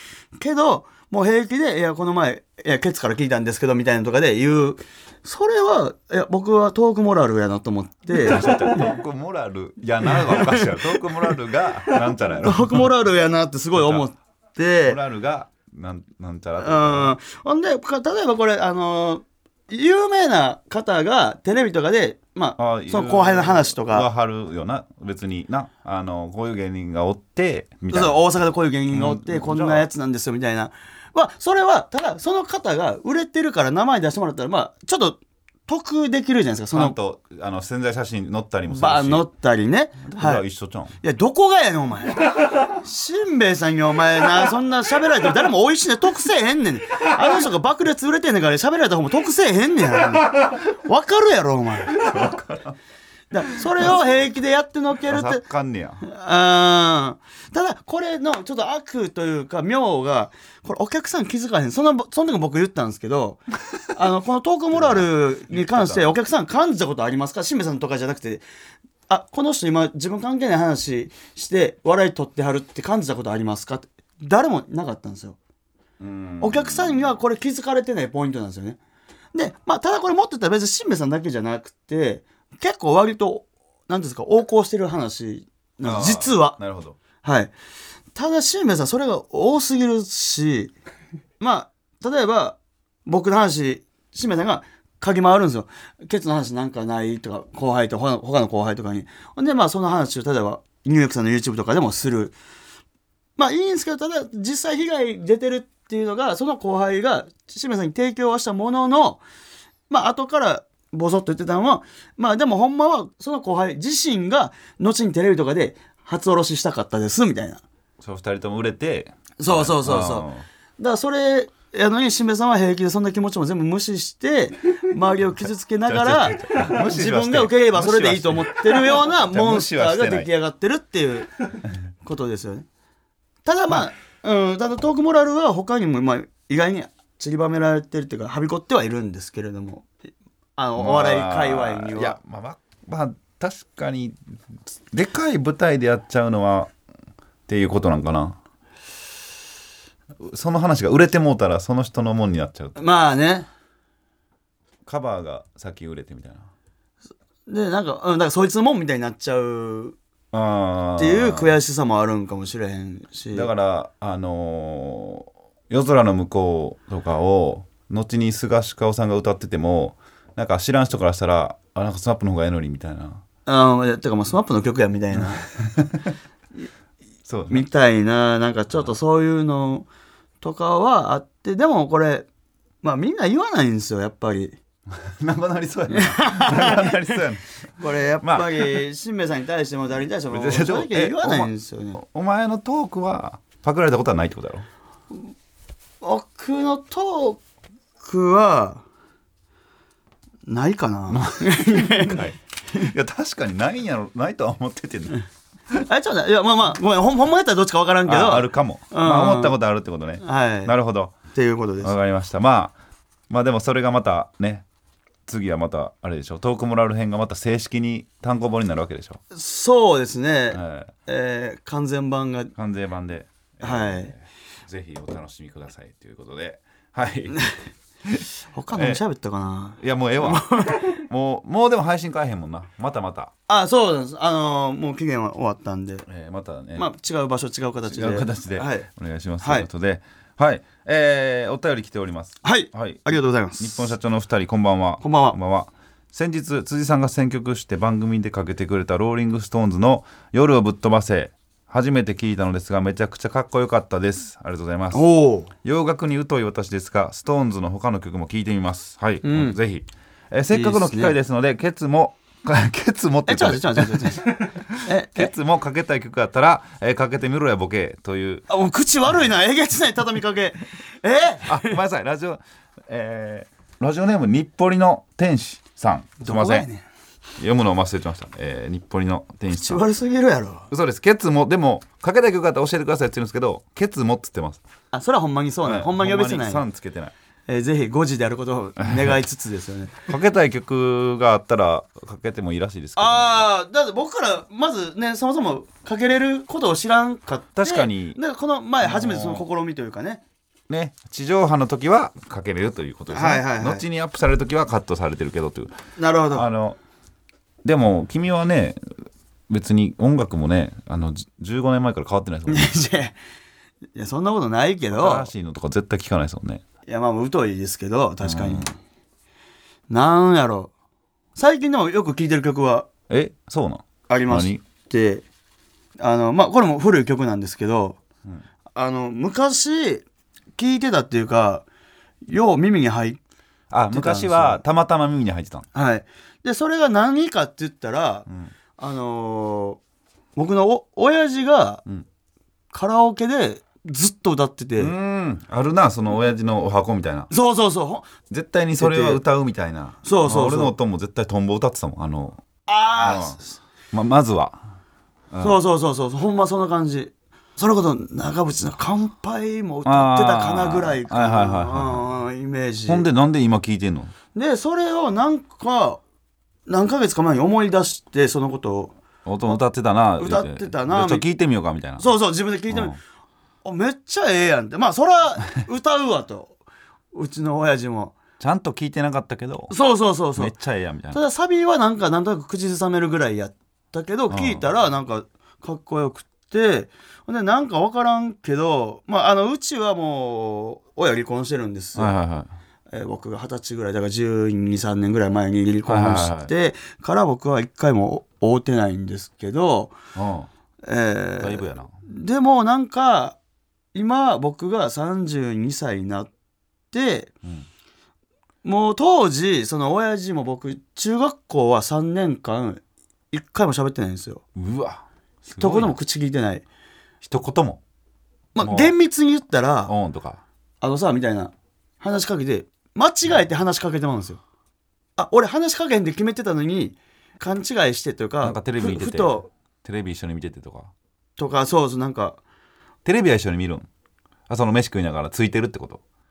けどもう平気で「いやこの前いやケツから聞いたんですけど」みたいなのとかで言うそれはいや僕はトークモラルやなと思 って。トークモラルやながおかしいやろトークモラルがなんちゃらやろトモークモラルやなってすごい思ってラルがなんなんちゃらとうん、ほんでか例えばこれあのー有名な方がテレビとかで、まあ、ーその後輩の話とはかはるよな別になあのこういう芸人がおってみたいそうな大阪でこういう芸人がおって、うんこんなやつなんですよみたいな、まあ、それはただその方が売れてるから名前出してもらったら、まあ、ちょっと得できるじゃないですかそちゃのんとあの潜在写真載ったりもするしバー乗ったりね。僕らははい一緒じゃん、いや、どこがやねん、お前。しんべヱさんにお前な、そんな喋られても誰も美味しいね、得せえへんねん。あの人が爆裂売れてんねんから喋られた方も得せえへんねん。わかるやろ、お前。だそれを平気でやってのけるってあっ。かんねやうんただこれのちょっと悪というか妙がこれお客さん気づかへんそのその時僕言ったんですけど あのこのトークモラルに関してお客さん感じたことありますかしめさんとかじゃなくてあこの人今自分関係ない話して笑い取ってはるって感じたことありますかって誰もなかったんですようんお客さんにはこれ気づかれてないポイントなんですよね。で、まあ、ただこれ持ってたら別にしんべヱさんだけじゃなくて、結構割と、なんていうんですか、横行してる話なんです、実は。なるほどはい。ただ、しんべヱさん、それが多すぎるし、まあ、例えば、僕の話、しんべヱさんが、嗅ぎ回るんですよ。ケツの話なんかないとか、後輩と他の、他の後輩とかに。ほんで、まあ、その話を、例えば、ニューヨークさんの YouTube とかでもする。まあ、いいんですけど、ただ、実際被害出てるっていうのが、その後輩が、しんべヱさんに提供はしたものの、まあ、後から、ボソッと言ってたのは、まあ、でも、ほんまは、その後輩自身が、後にテレビとかで、初おろししたかったです、みたいな。そう二人とも売れてそうそうそうそう。だあかーらそれやのにしめさんは平気でそんな気持ちも全部無視 して周りを傷つけなが違う違う違らう無視はして自ない分が受け入れればそれでいいと思ってるようなモンスターが出来上がってるっていうことですよね。ただまあ、うん、ただトークモラルは他にもまあ意外に散りばめられてるっていうかはびこってはいるんですけれどもあのお笑い界隈まにあ。はいやまあままあ確かにでかい舞台でやっちゃうのはっていうことなんかなその話が売れてもうたらその人のもんになっちゃうまあねカバーが先売れてみたいなでなんか,、うん、なんかそいつのもんみたいになっちゃうあーっていう悔しさもあるんかもしれへんしだからあのー夜空の向こう」とかを後に菅鹿尾さんが歌っててもなんか知らん人からしたら「あなんかスマップの方がええのに」みたいなああ、てかまあスマップの曲やみたいな。そう、ね、みたいな、なんかちょっとそういうのとかはあって、でもこれ、まあみんな言わないんですよ、やっぱり。長なりそうやな長なりそうやなこれやっまぱり、しんべヱさんに対しても誰に対しても別に正直言わないんですよね。お前のトークはパクられたことはないって ことだろ僕のトークは、ないかな。はい、いや確かにないんやろないとは思ってて ね あれちょっと待って、いやまあまあ、ごめん、ほんほんまやったらどっちかわからんけど。ああるかも、うんまあ、思ったことあるってことね、はい。なるほどっていうことです。わかりましたまあまあでもそれがまたね次はまたあれでしょトークモラル編がまた正式に単行本になるわけでしょ、そうですね。はえー完全版が、い、完全版で、はい。ぜひお楽しみくださいということではい 他の喋ったかな、いやもうええ わもうもうでも配信変えへんもんなまたまた、あ、そうなんです。あのーもう期限は終わったんで。えーまたね、まあ、違う場所、違う形で。違う形ではい。お願いします、はといいうことではい、えーお便り来ておりますはい。はいありがとうございます。日本社長のお二人こんばんはこんばんはこんばんは先日辻さんが選曲して番組でかけてくれたローリングストーンズの「夜をぶっ飛ばせ」初めて聞いたのですがめちゃくちゃかっこよかったですありがとうございますおお。洋楽に疎い私ですがストーンズの他の曲も聴いてみますはい、んぜひえーせっかくの機会ですのでケツも ケツもってえ、言っちょたっと待って、ちょっと待って、ちょっと待って。え、ケツもかけたい曲あったら、えーかけてみろやボケというあ、もう口悪いな。えげつない畳みかけ。えあごめんなさいラジオえーラジオネーム日暮里の天使さんすいませどこやねん読むのを忘れてました、えー、日暮里の天使口さん悪すぎるやろ。嘘ですケツもでもかけたい曲あったら教えてくださいって言うんですけどケツもっつってます、あ、それはほんまにそうね。はいほんまに呼び捨てない。さんつけてないえーぜひ5時であることを願いつつですよ ね。かけたい曲があったらかけてもいいらしいですけどああ、だって僕からまずね、そもそもかけれることを知らんかった。確かになんかこの前初めてその試みというかね。ね地上波の時はかけれるということですね、はいはいはい後にアップされる時はカットされてるけどというなるほど。あのでも君はね別に音楽もねあのじ15年前から変わってないですもんね いやいやそんなことないけど新しいのとか絶対聞かないですもんねいやまあ疎いですけど確かに、なんやろ最近でもよく聴いてる曲はえそうなんありましてあのまあこれも古い曲なんですけど、あの昔聴いてたっていうかよう耳に入っあ昔はたまたま耳に入ってたのはいでそれが何かって言ったら、あのー僕のお親父がんカラオケでずっと歌ってて、うんあるなその親父のお箱みたいなそうそうそうほん絶対にそれは歌うみたいなそうそうそうあ俺の音も絶対トンボ歌ってたもんあのああままずはそうそうそうそうほんまそんな感じそれこそ長渕の「乾杯」も歌ってたかなぐらいかあーはいはいなうんイメージほんでなんで今聞いてんのでそれをなんか何ヶ月か前に思い出してそのことを音歌ってたな歌ってたなちょっと聞いてみようかみたいなそうそう自分で聞いてみる、おめっちゃええやんってまあそら歌うわとうちの親父もちゃんと聞いてなかったけどそうそうそうそめうっちゃええやんみたいたなだサビはなんかなんとなく口ずさめるぐらいやったけど聞いたらなんかかっこよくってほんでなんか分からんけど、まあ、あのうちはもう親離婚してるんですよ、はいはいはいえー僕が二十歳ぐらいだから1 2 3年ぐらい前に離婚しはてから僕は一回も会うてないんですけど、えーうんだいぶやなでもなんか今僕が32歳になって、うんもう当時その親父も僕中学校は3年間一回も喋ってないんですようわす一ごい言なも口聞いてない一言もまもあう厳密に言ったらオンとかあのさみたいな話しかけて間違えて話しかけてまうんですよあ俺話しかけへんで決めてたのに勘違いしてというかなんかテレビ見ててふふとテレビ一緒に見ててとかとかそうそうなんかテレビは一緒に見るんあその飯食いながらついてるってこと